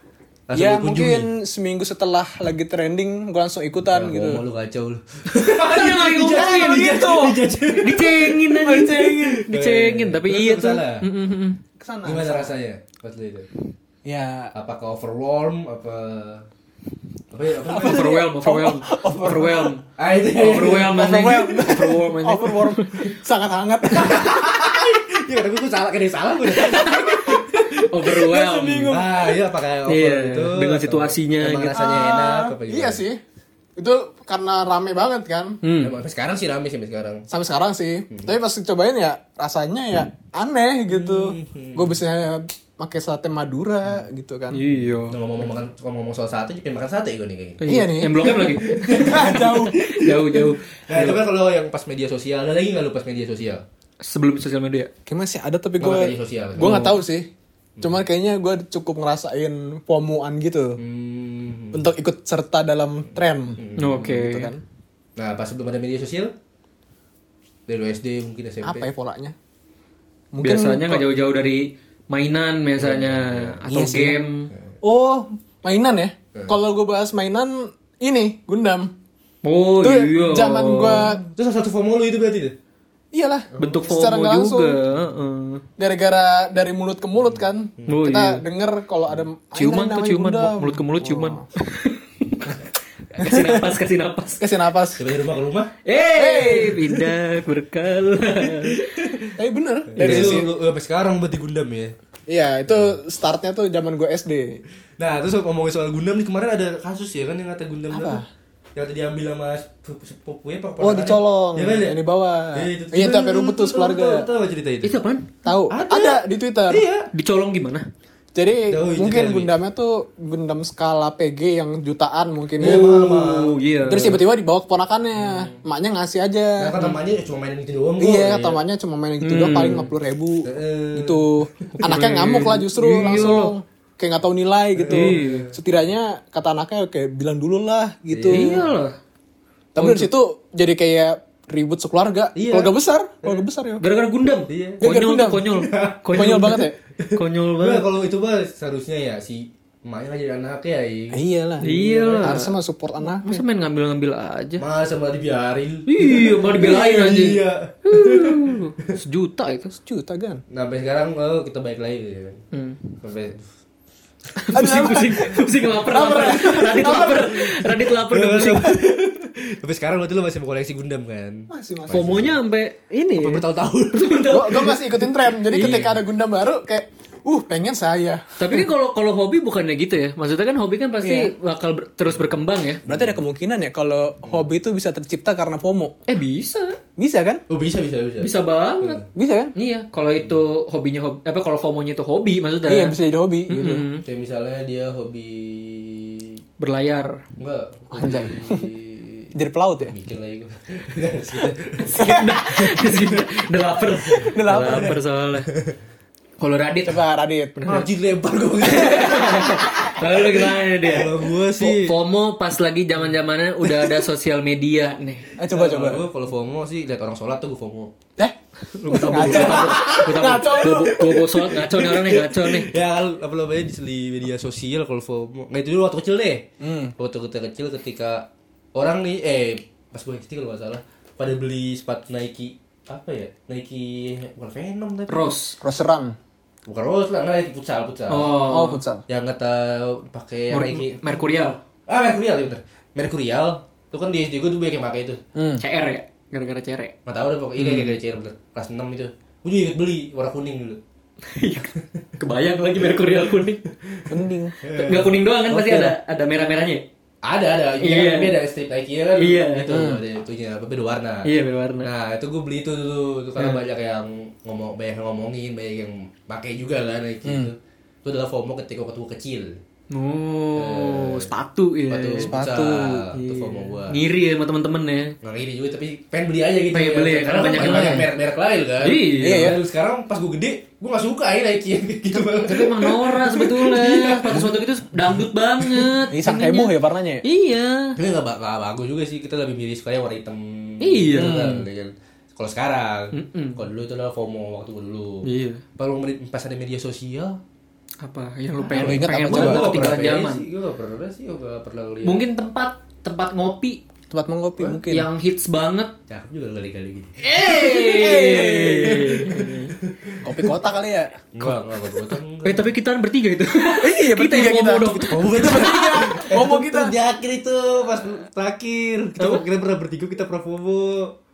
Langsung Ya lu kunjungi. mungkin seminggu setelah lagi trending, gue langsung ikutan Nah, gitu. ngomong lu kacau lu. Kan yang lagi ngomongin gitu. Dicengin aja. Dicengin. Dicengin, tapi Terus iya lu tuh. kesana. Mm, mm, mm. Kesana. Gimana rasanya pas lu itu? Ya. Apakah overwarm apa apa ya, apa namanya? Overwhelm, overwhelm, overwhelm. Ah itu ya. Overwhelm anjing. Overwhelm. Overwhelm anjing. Overwarm sangat hangat. Ya tapi gue salah, kena salah gue. Overwhelm. Ah, iya apakah over Iya, itu dengan atau situasinya emang gitu. rasanya enak apa gimana? iya sih. Itu karena rame banget kan. Hmm. Emang sampai sekarang sih rame sih sampai sekarang. sampai sekarang sih tapi pas cobain ya rasanya ya Hmm. aneh gitu gue bisa pakai sate madura gitu kan Iya. Udah ngomong makan ngomong soal sate, jadi pengen makan sate gue nih kayaknya. Iya nih. Yang belum lagi. Ah, jauh Jauh jauh. Nah, itu kan kalau yang pas media sosial, ada lagi nggak lu pas media sosial? Sebelum sosial media. kayaknya masih ada tapi gue Makan media sosial. gue nggak tahu sih Hmm. cuma kayaknya gue cukup ngerasain pomuan gitu Hmm. untuk ikut serta dalam tren Hmm. Oh, Oke. gitu kan Nah, pas sebelum ada media sosial dari lu SD mungkin SMP. apa ya polanya mungkin Biasanya nggak jauh-jauh dari mainan biasanya atau Iya sih. game. oh mainan ya Hmm. kalau gue bahas mainan ini gundam Oh Itu iya. zaman gue Itu salah satu FOMO lu itu berarti tuh. iyalah bentuk Secara FOMO nggak langsung. juga heeh. gara-gara dari mulut ke mulut kan Oh, kita iya. denger kalau ada ciuman ada tuh namanya ciuman Gundam. mulut ke mulut ciuman kasih napas kasih napas kasih napas dari rumah ke rumah eh pindah berkala tapi bener Iya dari dari sisi lu, lu- sampai sekarang berarti Gundam ya iya itu startnya tuh zaman gue SD nah terus ngomongin soal Gundam nih kemarin ada kasus ya kan yang kata Gundam apa? yang tadi diambil sama sepupu- sepupunya apa oh keponakannya. dicolong ya kan ya yang dibawa Iya, iya itu sampai rumput tuh Tahu- sekeluarga ya? tahu tahu cerita itu itu apaan tahu Ada. ada di Twitter iya dicolong gimana Jadi Jauh itu mungkin dari- Gundamnya tuh Gundam skala PG yang jutaan mungkin ya. oh iya Terus tiba-tiba dibawa ke ponakannya, maknya ngasih aja. nah kan namanya cuma mainin gitu doang kok. iya, tamannya cuma main gitu doang paling 50 ribu gitu. Anaknya ngamuk lah justru langsung kayak nggak tahu nilai gitu. Setidaknya kata anaknya kayak bilang dulu lah gitu. iyalah Tapi dari situ jadi kayak ribut sekeluarga, keluarga besar, keluarga besar ya. gara-gara Gundam Iya. Gara-gara konyol Gundam. konyol Konyol banget ya? konyol Nah, banget kalau itu bah seharusnya ya si emaknya ngajarin anaknya ya. Eh, iyalah. iyalah Harusnya mah support anak. masa main ngambil-ngambil aja Malah sama dibiarin. iya malah dibelain aja Iya. Uh, sejuta itu Juta kan. Nah, sampai sekarang oh, kita balik lagi gitu kan. Sampai Hmm. pusing pusing pusing lapar lapar radit lapar radit lapar udah Iya, pusing Sampai sekarang berarti lu masih mengkoleksi Gundam kan? Masih masih. fomonya sampai ini ya. Bertahun-tahun. Gua Iya. gua masih ikutin tren. Jadi ketika ada Gundam baru kayak uh pengen saya. tapi kan kalau kalau hobi bukannya gitu ya maksudnya kan hobi kan pasti bakal ber- terus berkembang ya Berarti ada kemungkinan ya kalau hobi itu bisa tercipta karena FOMO. eh bisa Bisa kan? Oh, bisa bisa bisa. bisa banget Bisa kan? Iya, kalau itu hobinya hobi, apa kalau fomonya itu hobi maksudnya Hmm. Iya bisa jadi hobi gitu. Kayak misalnya dia hobi berlayar. enggak Anjay. hobi Jadi pelaut ya? mikir lagi gue. Udah lapar. Udah lapar. soalnya. Kalau Radit Coba Radit. Anjir lempar gue. kalau lu gimana nih dia? Kalau gue sih FOMO pas lagi zaman-zamannya udah ada sosial media nih. Eh, coba coba. Kalau gua kalau FOMO sih lihat orang sholat tuh gue FOMO. Eh? Ngaco. Ngaco lu. Gue bosot ngaco nih orang nih ngaco nih. ya kan apa namanya di di media sosial kalau FOMO nggak itu dulu waktu kecil deh Hmm. waktu kita kecil ketika orang nih eh pas gue SD kalau nggak salah pada beli sepatu Nike apa ya Nike bukan Venom tapi Rose. Roseram. bukan Rose lah nggak Nike futsal futsal Oh, Oh. futsal. yang kata pakai yang Mer- Nike Mercurial. ah Mercurial ya bener Mercurial itu kan di SD gue tuh banyak yang pakai itu CR ya, gara-gara CR. ya? nggak tahu deh pokoknya iya kayak kayak CR bener kelas 6 itu gue juga ikut beli warna kuning dulu Iya. Kebayang lagi Mercurial kuning. Mending. Enggak kuning doang kan pasti ada ada merah-merahnya. ya? ada ada Iya. iya. beda strip Nike kan Iya. itu ada itunya apa, beda warna Iya, Hmm. berwarna. Nah itu gue beli itu dulu Itu karena banyak yang ngomong, banyak yang ngomongin, banyak yang pakai juga lah Nike itu. Hmm. Itu adalah FOMO ketika waktu gue kecil. Eh, Oh, sepatu iya. ya. Sepatu, sepatu. futsal. itu FOMO gue. Ngiri ya sama temen-temen ya. Nggak ngiri juga tapi pengen beli aja gitu. Pengen beli ya, karena banyak yang lain. merek, merek lain kan. Iya. Dan sekarang pas gue gede, gue nggak suka ya Nike yang gitu banget. Tapi emang Nora sebetulnya. Pada sepatu itu dangdut banget. Ini sang heboh ya warnanya ya? Iya. Tapi nggak ba- nggak bagus juga sih kita lebih milih sekolahnya warna hitam. Iya. Gitu kan, ya kan. Kalau sekarang, kalau dulu itu adalah FOMO waktu gue dulu. Iya. Kalau meri- pas ada media sosial, Apa yang Lu lu pengen, ingat apa pengen banget coba? lu Gua nggak Eh, ketinggalan pernah zaman? sih, Gue gak pernah sih, gue gak pernah lihat. Iya. Mungkin tempat tempat ngopi Tempat mengopi mungkin. yang hits banget. Cakep juga gitu. kali-kali gini. Eh, Kopi kota kali ya? Enggak, enggak, enggak, enggak, enggak. Eh tapi kita kan bertiga itu. Iya, bertiga yang kita. ngomong dong. Oh, Eh, itu bertiga. Ngomong kita. Terakhir itu pas terakhir. Kita kita pernah bertiga kita pernah fomo.